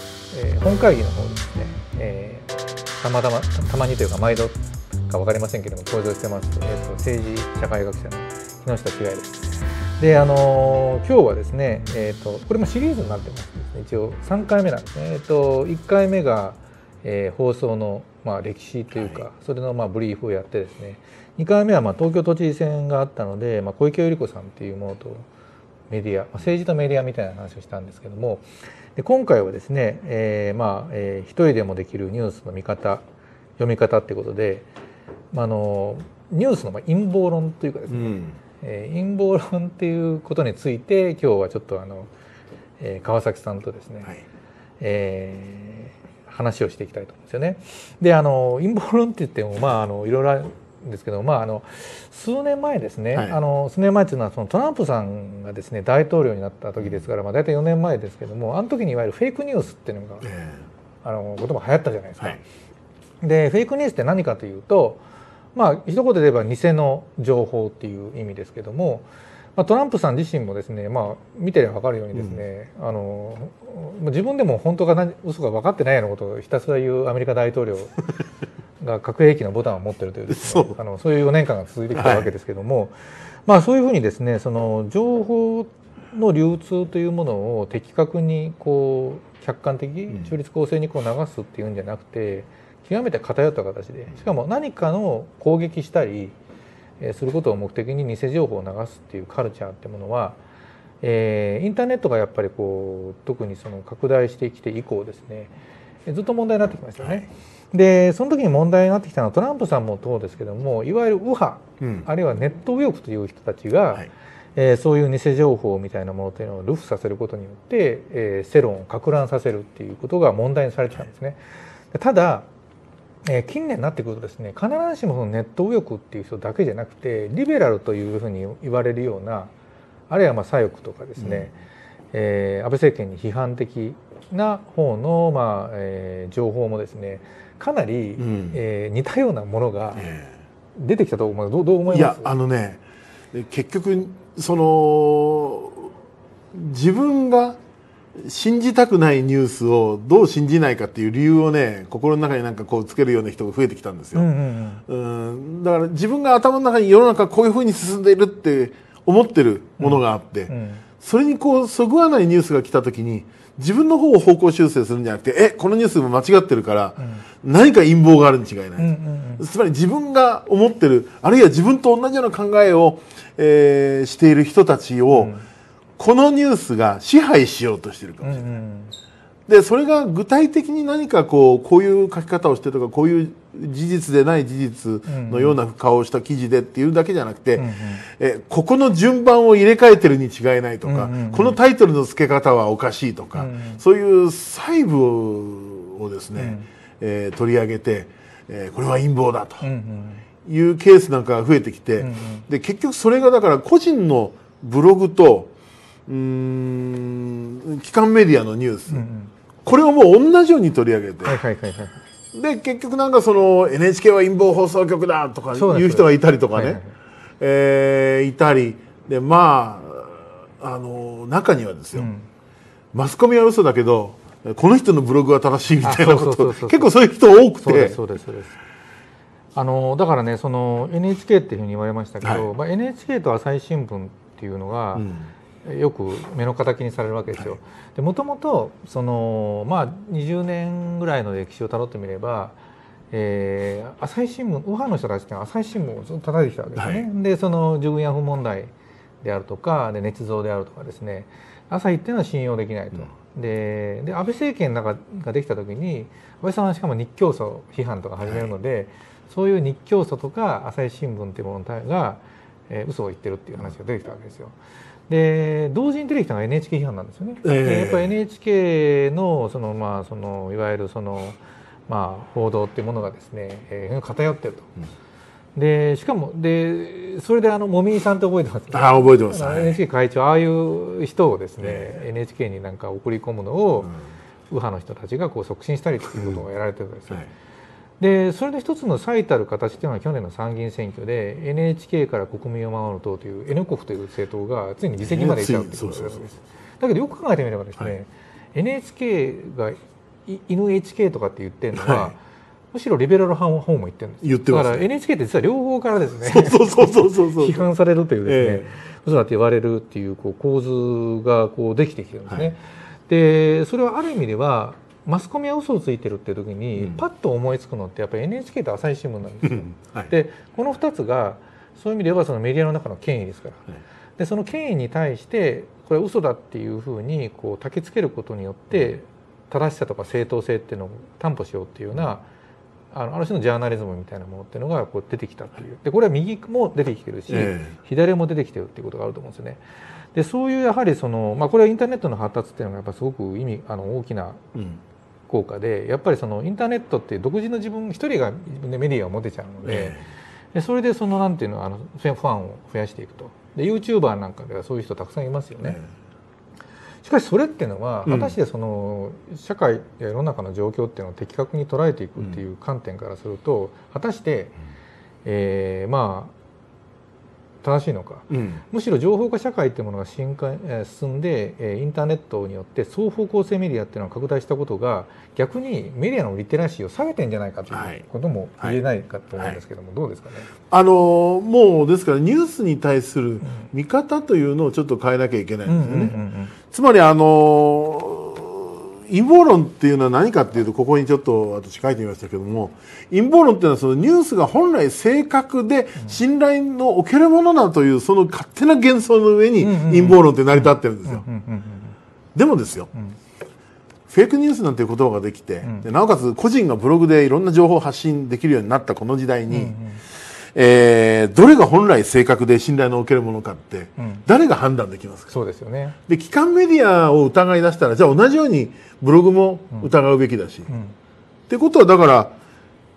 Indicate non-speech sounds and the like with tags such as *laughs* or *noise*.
えー、本会議の方ですね、えー、たまたまたまにというか毎度か分かりませんけれども登場してます、えーと、政治社会学者の木下違いです。であのー、今日はですね、えーと、これもシリーズになってますですね一応3回目なんですね。えーと、1回目が、えー、放送の、まあ、歴史というか、はい、それの、まあ、ブリーフをやってですね2回目は、まあ、東京都知事選があったので、まあ、小池百合子さんっていうものとメディア政治とメディアみたいな話をしたんですけどもで今回はですね、えー、まあ、えー、一人でもできるニュースの見方読み方っていうことで、まあ、あのニュースの陰謀論というかですね、うん、えー、陰謀論っていうことについて今日はちょっとあの、えー、川崎さんとですね、はい、えー、話をしていきたいと思うんですよね。であの陰謀論って言ってもまああのいろいろですけど、まあ、あの数年前ですね、はい、あの数年前というのはそのトランプさんがですね大統領になった時ですから、まあ、大体4年前ですけどもあの時にいわゆるフェイクニュースっていうのが、えー、あの言葉流行ったじゃないですか。はい、でフェイクニュースって何かというとまあ一言で言えば偽の情報っていう意味ですけども、まあ、トランプさん自身もですね、まあ、見てれば分かるようにですね、うん、あの自分でも本当か何嘘か分かってないようなことをひたすら言うアメリカ大統領 *laughs* が核兵器のボタンを持ってるというですね、そう。あのそういう4年間が続いてきたわけですけども、はい、まあそういうふうにですねその情報の流通というものを的確にこう客観的中立公正にこう流すっていうんじゃなくて極めて偏った形でしかも何かの攻撃したりすることを目的に偽情報を流すっていうカルチャーってものは、えー、インターネットがやっぱりこう特にその拡大してきて以降ですねずっと問題になってきましたよね。はいでその時に問題になってきたのはトランプさんもそうですけどもいわゆる右派、うん、あるいはネット右翼という人たちが、はい、えー、そういう偽情報みたいなものというのを流布させることによって、えー、世論をか乱させるっていうことが問題にされてたんですね。はい、ただえー、近年になってくるとですね必ずしもそのネット右翼っていう人だけじゃなくてリベラルというふうに言われるようなあるいはまあ左翼とかですね、うん、えー、安倍政権に批判的な方の、まあえー、情報もですねかなり、うん、えー、似たようなものが出てきたと思うどうどう思います？いやあのね結局その自分が信じたくないニュースをどう信じないかっていう理由をね心の中になんかこうつけるような人が増えてきたんですよ、うん、うん、だから自分が頭の中に世の中こういうふうに進んでいるって思ってるものがあって、うん。うん、それにこうそぐわないニュースが来た時に自分の方を方向修正するんじゃなくてえこのニュースも間違ってるから、何か陰謀があるに違いない、うんうんうん、つまり自分が思ってるあるいは自分と同じような考えを、えー、している人たちを、うん、このニュースが支配しようとしてるかもしれない。うんうんでそれが具体的に何かこうこういう書き方をしてとかこういう事実でない事実のような顔をした記事でっていうだけじゃなくて、うんうん、えここの順番を入れ替えてるに違いないとか、うんうんうん、このタイトルの付け方はおかしいとか、うんうん、そういう細部をですね、うん、えー、取り上げて、えー、これは陰謀だというケースなんかが増えてきて、うんうん、で結局それがだから個人のブログとうん機関メディアのニュース、うんうん。これをもう同じように取り上げて、はいはいはいはい、で結局なんかその NHK は陰謀放送局だとかいう人がいたりとかね、はいはい、えー、いたり。でまああの中にはですよ、うん、マスコミは嘘だけどこの人のブログは正しいみたいなこと結構そういう人多くて。そうですあのだからねその NHK っていうふうに言われましたけど、はい、まあ、NHK と朝日新聞っていうのが、うんよく目の敵にされるわけですよ。でもともとそのまあ20年ぐらいの歴史をたどってみれば、えー、朝日新聞右派の人たちって朝日新聞をずっと叩いてきたわけですね。はい、でその従軍ヤフ問題であるとかで捏造であるとかですね朝日っていうのは信用できないと。うん、でで安倍政権なんかができた時に安倍さんはしかも日教祖批判とか始めるので、はい、そういう日教祖とか朝日新聞っていうものが、えー、嘘を言ってるっていう話が出てきたわけですよ。で同時に出てきたのが NHK 批判なんですよね。えー、やっぱ NHK のそのまあそのいわゆるそのまあ報道っていうものがですね、えー、偏ってると。うん、でしかもでそれであのもみさんって覚えてます、ね、あ覚えてます、NHK 会長ああいう人をですね、えー、NHK になんか送り込むのを、うん、右派の人たちがこう促進したりということをやられてるんですよ。うん。はいでそれで一つの最たる形というのは去年の参議院選挙で NHK から国民を守る党という N 国という政党がついに議席までいっちゃうということです。だけどよく考えてみればですね、はい。NHK がい犬 HK とかって言ってるのは、はい。むしろリベラル派の方も言ってるんです言っね。だから NHK って実は両方からですね批判されるというですね、え。嘘だって言われるっていうこう構図がこうできてきてるんですね。はい。でそれはある意味ではマスコミは嘘をついてるっていう時に、うん。パッと思いつくのってやっぱり NHK と朝日新聞なんですよ。はい。でこの2つがそういう意味ではそのメディアの中の権威ですから。はい。でその権威に対してこれは嘘だっていうふうにこう焚きつけることによって正しさとか正当性っていうのを担保しようっていうようなあのある種のジャーナリズムみたいなものっていうのがこう出てきたという。でこれは右も出てきてるし、ええ。左も出てきてるっていうことがあると思うんですよね。でそういうやはりその、まあ、これはインターネットの発達っていうのがやっぱすごく意味あの大きなうん効果でやっぱりそのインターネットって独自の自分一人が自分でメディアを持てちゃうので,、えでそれでそのなんていうのあのファンを増やしていくと。で YouTuber なんかではそういう人たくさんいますよえね。しかしそれっていうのはうん。果たしてその社会や世の中の状況っていうのを的確に捉えていくっていう観点からすると果たして、えーまあ正しいのか。うん。むしろ情報化社会っていうものが進化、えー進んで、えーインターネットによって双方向性メディアっていうのが拡大したことが逆にメディアのリテラシーを下げてんじゃないかとはい。いうことも言えないかと思うんですけども、どうですかね？あのもうですからニュースに対する見方というのをちょっと変えなきゃいけないんですよね。つまりあの陰謀論っていうのは何かっていうとここにちょっと私書いてみましたけども陰謀論っていうのはそのニュースが本来正確で信頼のおけるものだというその勝手な幻想の上に陰謀論って成り立ってるんですよ。でもですよ、んフェイクニュースなんていう言葉ができて、なおかつ個人がブログでいろんな情報を発信できるようになったこの時代に、えーどれが本来正確で信頼のおけるものかって、うん。誰が判断できますか？そうですよね。で機関メディアを疑い出したらじゃあ同じようにブログも疑うべきだし、っうん。てことはだから